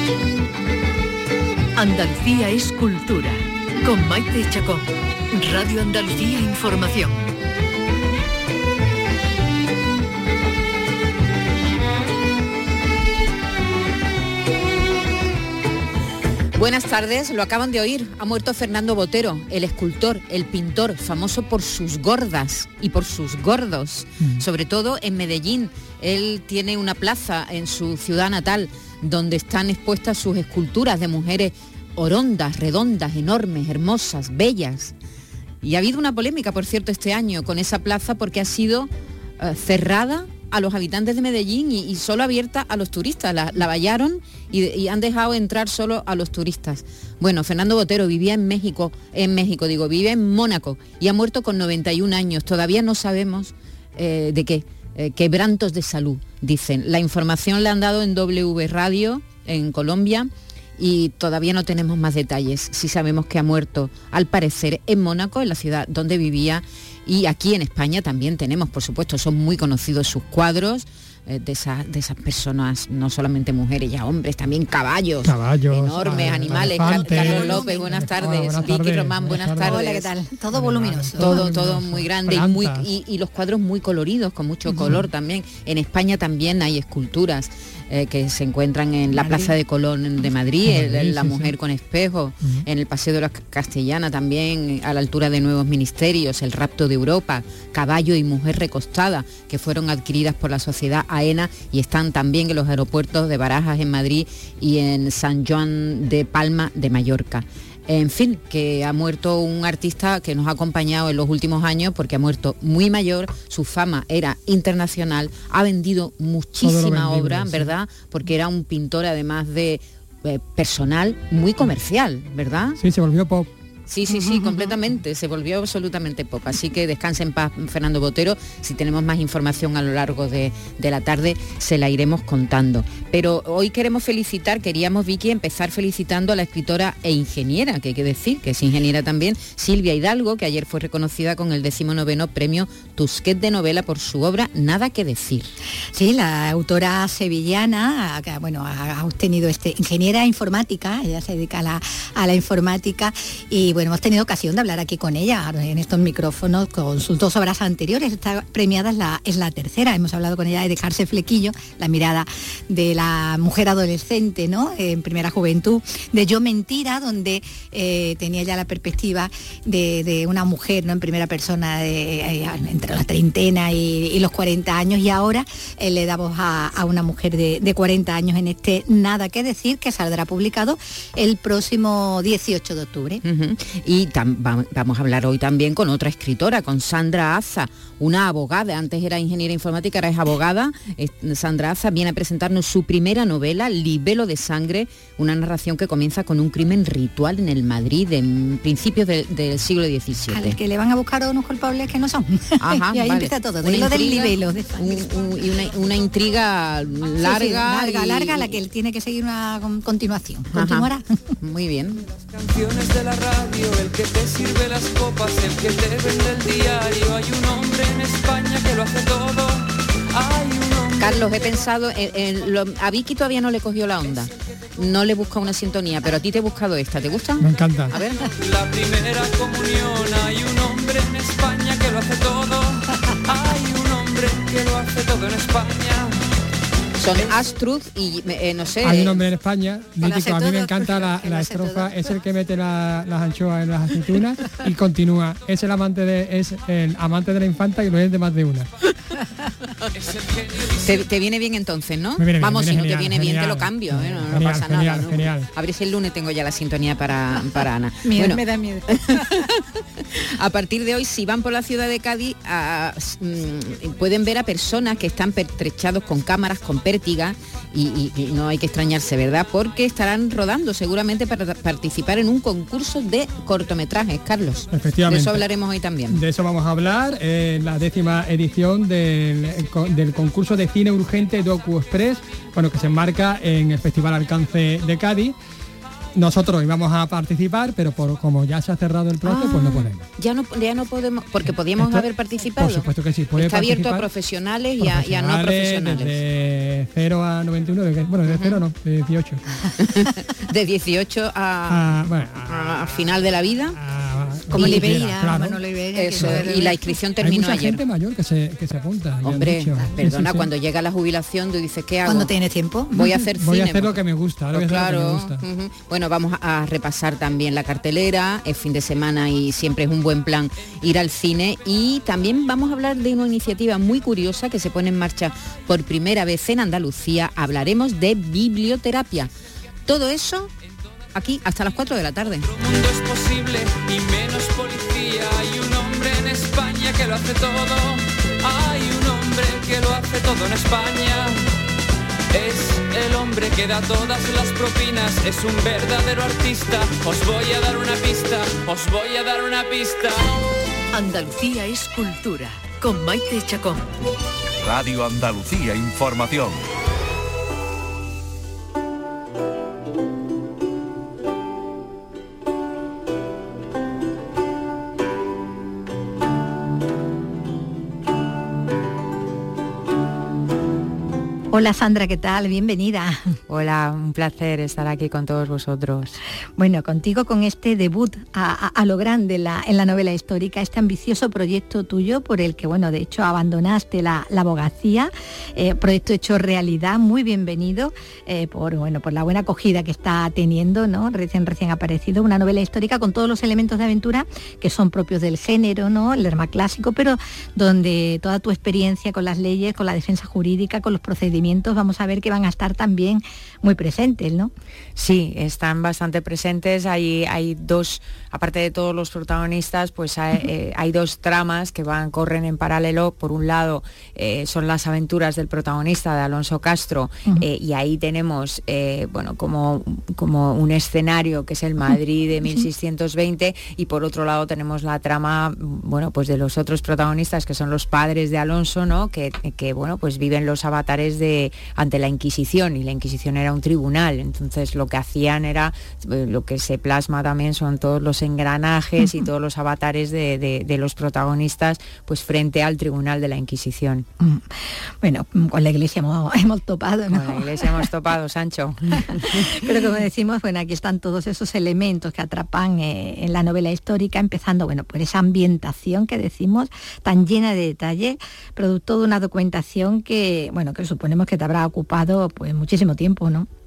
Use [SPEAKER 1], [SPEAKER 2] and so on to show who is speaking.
[SPEAKER 1] Andalucía es cultura. Con Maite Chacón. Radio Andalucía Información.
[SPEAKER 2] Buenas tardes, lo acaban de oír. Ha muerto Fernando Botero, el escultor, el pintor, famoso por sus gordas y por sus gordos, sobre todo en Medellín. Él tiene una plaza en su ciudad natal donde están expuestas sus esculturas de mujeres orondas, redondas, enormes, hermosas, bellas. Y ha habido una polémica, por cierto, este año con esa plaza porque ha sido eh, cerrada a los habitantes de Medellín y, solo abierta a los turistas. La, la vallaron y, y han dejado entrar solo a los turistas. Bueno, Fernando Botero vivía en México, en México digo, vive en Mónaco y ha muerto con 91 años. Todavía no sabemos eh, de qué. Eh, quebrantos de salud, dicen. La información la han dado en W Radio en Colombia y todavía no tenemos más detalles. Sí sabemos que ha muerto, al parecer, en Mónaco, en la ciudad donde vivía, y aquí en España también tenemos, por supuesto, son muy conocidos sus cuadros. eh, De esas, de esas personas, no solamente mujeres, ya hombres, también caballos,
[SPEAKER 3] Caballos,
[SPEAKER 2] enormes,
[SPEAKER 3] ah,
[SPEAKER 2] animales.
[SPEAKER 3] Elefantes.
[SPEAKER 2] Carlos López, buenas tardes.
[SPEAKER 3] Hola, buenas
[SPEAKER 2] Vicky Román, buenas
[SPEAKER 3] buenas
[SPEAKER 2] tardes.
[SPEAKER 3] tardes.
[SPEAKER 4] Hola, ¿qué tal? Todo voluminoso.
[SPEAKER 2] Todo, todo muy grande y, muy, y los cuadros muy coloridos, con mucho color también. En España también hay esculturas eh, que se encuentran en la. Plaza de Colón de Madrid, el-
[SPEAKER 3] Madrid,
[SPEAKER 2] la
[SPEAKER 3] sí,
[SPEAKER 2] mujer
[SPEAKER 3] sí.
[SPEAKER 2] con espejo, en el Paseo de la Castellana también, a la altura de Nuevos Ministerios, el Rapto de Europa, Caballo y Mujer Recostada, que fueron adquiridas por la sociedad AENA y están también en los aeropuertos de Barajas en Madrid y en San Juan de Palma de Mallorca. En fin, que ha muerto un artista que nos ha acompañado en los últimos años porque ha muerto muy mayor, su fama era internacional, ha vendido muchísima
[SPEAKER 3] vendible,
[SPEAKER 2] obra,
[SPEAKER 3] sí.
[SPEAKER 2] ¿verdad? Porque era un pintor además de eh, personal muy comercial, ¿verdad?
[SPEAKER 3] Sí, se volvió pop.
[SPEAKER 2] Sí, sí, sí, completamente. Se volvió absolutamente pop. Así que descanse en paz, Fernando Botero. Si tenemos más información a lo largo de, de la tarde, se la iremos contando. Pero hoy queremos felicitar, queríamos, Vicky, empezar felicitando a la escritora e ingeniera, que hay que decir, que es ingeniera también, Silvia Hidalgo, que ayer fue reconocida con el decimonoveno premio Tusquet de novela por su obra Nada que decir.
[SPEAKER 4] Sí, la autora sevillana, bueno, ha ha obtenido este ingeniera informática, ella se dedica a la, a la informática y bueno, hemos tenido ocasión de hablar aquí con ella en estos micrófonos con sus dos obras anteriores. Esta premiada es la, es la tercera. Hemos hablado con ella de dejarse flequillo, la mirada de la mujer adolescente, ¿no? En primera juventud, de Yo Mentira, donde eh, tenía ya la perspectiva de, una mujer, ¿no? En primera persona de, eh, entre la treintena y, los 40 años y ahora eh, le da voz a, una mujer de, de 40 años en este Nada que decir que saldrá publicado el próximo 18 de octubre.
[SPEAKER 2] Y tam- va- vamos a hablar hoy también con otra escritora, con Sandra Aza, una abogada, antes era ingeniera informática, ahora es abogada. Es- Sandra Aza viene a presentarnos su primera novela, Libelo de Sangre, una narración que comienza con un crimen ritual en el Madrid en principios del- del siglo
[SPEAKER 4] Al
[SPEAKER 2] XVII.
[SPEAKER 4] que le van a buscar a unos culpables que no son.
[SPEAKER 2] Ajá,
[SPEAKER 4] y ahí
[SPEAKER 2] vale.
[SPEAKER 4] empieza todo,
[SPEAKER 2] Una
[SPEAKER 4] de lo del
[SPEAKER 2] intriga,
[SPEAKER 4] libelo. de sangre.
[SPEAKER 2] un- un- y una, una intriga
[SPEAKER 4] Sí, sí,
[SPEAKER 2] larga.
[SPEAKER 4] larga,
[SPEAKER 2] y-
[SPEAKER 4] larga, la que él tiene que seguir una con- continuación.
[SPEAKER 2] Ajá.
[SPEAKER 4] Continuará.
[SPEAKER 2] Muy bien.
[SPEAKER 5] canciones de la radio, el que te sirve las copas, el que te vende el diario. Hay un hombre en España que lo hace todo. Hay un hombre.
[SPEAKER 2] Carlos, he pensado, en, en lo- a Vicky todavía no le cogió la onda. No le busca una sintonía, pero a ti te he buscado esta. ¿Te gusta?
[SPEAKER 3] Me encanta.
[SPEAKER 2] A ver.
[SPEAKER 5] La primera comunión. Hay un hombre en España que lo hace todo. Hay un hombre que lo hace todo en España.
[SPEAKER 2] Son Astruth y eh, no sé.
[SPEAKER 3] Hay un hombre en España, mítico, a mí me encanta la, estrofa, es el que mete la- las anchoas en las aceitunas y continúa. Es el amante de, es el amante de la infanta y lo es de más de una.
[SPEAKER 2] Te, te viene bien entonces, ¿no?
[SPEAKER 3] Me viene bien,
[SPEAKER 2] Vamos, si no te viene
[SPEAKER 3] genial,
[SPEAKER 2] bien, te lo cambio, ¿eh? no, pasa
[SPEAKER 3] genial,
[SPEAKER 2] nada. ¿no?
[SPEAKER 3] genial.
[SPEAKER 2] A ver si el lunes tengo ya la sintonía para, para Ana.
[SPEAKER 4] Miedo,
[SPEAKER 2] Bueno,
[SPEAKER 4] me da miedo.
[SPEAKER 2] a partir de hoy, si van por la ciudad de Cádiz, a- mm, pueden ver a personas que están pertrechados con cámaras, con pértigas, y, y- y no hay que extrañarse, ¿verdad? Porque estarán rodando seguramente para participar en un concurso de cortometrajes, Carlos.
[SPEAKER 3] Efectivamente.
[SPEAKER 2] De eso hablaremos hoy también.
[SPEAKER 3] De eso vamos a hablar en la décima edición del, del concurso de cine urgente Docu Express, bueno, que se enmarca en el Festival Alcance de Cádiz. Nosotros íbamos a participar, pero por como ya se ha cerrado el plazo, pues no
[SPEAKER 2] Ah,
[SPEAKER 3] podemos.
[SPEAKER 2] Ya no, ya no podemos, porque podíamos
[SPEAKER 3] Esto-
[SPEAKER 2] haber participado.
[SPEAKER 3] Por supuesto que sí. puede
[SPEAKER 2] Está abierto a profesionales y a, y a no
[SPEAKER 3] profesionales. De 0 a 91, de que- bueno, de 0 no, de 18.
[SPEAKER 2] De 18 a,
[SPEAKER 3] Ah, bueno,
[SPEAKER 2] a- a final de la vida.
[SPEAKER 3] ah,
[SPEAKER 4] Como
[SPEAKER 2] Y-
[SPEAKER 4] Oliveira,
[SPEAKER 3] claro.
[SPEAKER 4] Manolo que
[SPEAKER 2] Eso, y la inscripción
[SPEAKER 3] Hay
[SPEAKER 2] terminó
[SPEAKER 3] mucha
[SPEAKER 2] ayer.
[SPEAKER 3] gente mayor que se, que se apunta.
[SPEAKER 2] Hombre,
[SPEAKER 3] dicho. Sí,
[SPEAKER 2] perdona,
[SPEAKER 3] sí, sí.
[SPEAKER 2] cuando llega la jubilación tú dices, ¿qué hago?
[SPEAKER 4] Cuando tienes tiempo.
[SPEAKER 2] Voy a hacer
[SPEAKER 3] Voy a
[SPEAKER 2] cine.
[SPEAKER 3] hacer lo que me gusta,
[SPEAKER 2] Pues
[SPEAKER 3] voy a hacer lo
[SPEAKER 2] claro.
[SPEAKER 3] que me gusta.
[SPEAKER 2] Bueno, vamos a repasar también la cartelera, es fin de semana y siempre es un buen plan ir al cine y también vamos a hablar de una iniciativa muy curiosa que se pone en marcha por primera vez en Andalucía. Hablaremos de biblioterapia. Todo eso aquí hasta las 4 de la tarde.
[SPEAKER 5] Es el hombre que da todas las propinas. Es un verdadero artista. Os voy a dar una pista. Os voy a dar una pista.
[SPEAKER 1] Andalucía es cultura. Con Maite Chacón.
[SPEAKER 6] Radio Andalucía Información.
[SPEAKER 4] Hola Sandra, ¿qué tal? Bienvenida.
[SPEAKER 7] Hola, un placer estar aquí con todos vosotros.
[SPEAKER 4] Bueno, contigo con este debut a, a- a lo grande en la, en la novela histórica, este ambicioso proyecto tuyo por el que, bueno, de hecho abandonaste la, la abogacía, eh, proyecto hecho realidad, muy bienvenido eh, por, bueno, por la buena acogida que está teniendo, ¿no? Recién, recién aparecido, una novela histórica con todos los elementos de aventura que son propios del género, ¿no? El drama clásico, pero donde toda tu experiencia con las leyes, con la defensa jurídica, con los procedimientos, vamos a ver que van a estar también muy presentes, ¿no?
[SPEAKER 7] Sí, están bastante presentes. Hay, hay dos, aparte de todos los protagonistas, pues hay, eh, hay dos tramas que van, corren en paralelo. Por un lado, eh, son las aventuras del protagonista, de Alonso Castro, eh, y ahí tenemos, bueno, como, como un escenario que es el Madrid de 1620, y por otro lado tenemos la trama, bueno, pues de los otros protagonistas, que son los padres de Alonso, ¿no? Que, que bueno, pues viven los avatares de ante la Inquisición, y la Inquisición era un tribunal, entonces lo que hacían era, eh, lo que se plasma también son todos los engranajes y todos los avatares de, de- de los protagonistas, pues frente al tribunal de la Inquisición.
[SPEAKER 4] Mm. Bueno, con la iglesia hemos, hemos topado, ¿no?
[SPEAKER 7] Con la iglesia hemos topado, Sancho.
[SPEAKER 4] Pero como decimos, bueno, aquí están todos esos elementos que atrapan eh, en la novela histórica, empezando, bueno, por esa ambientación que decimos, tan llena de detalle, producto de una documentación que, bueno, que suponemos que te habrá ocupado pues muchísimo tiempo, ¿no?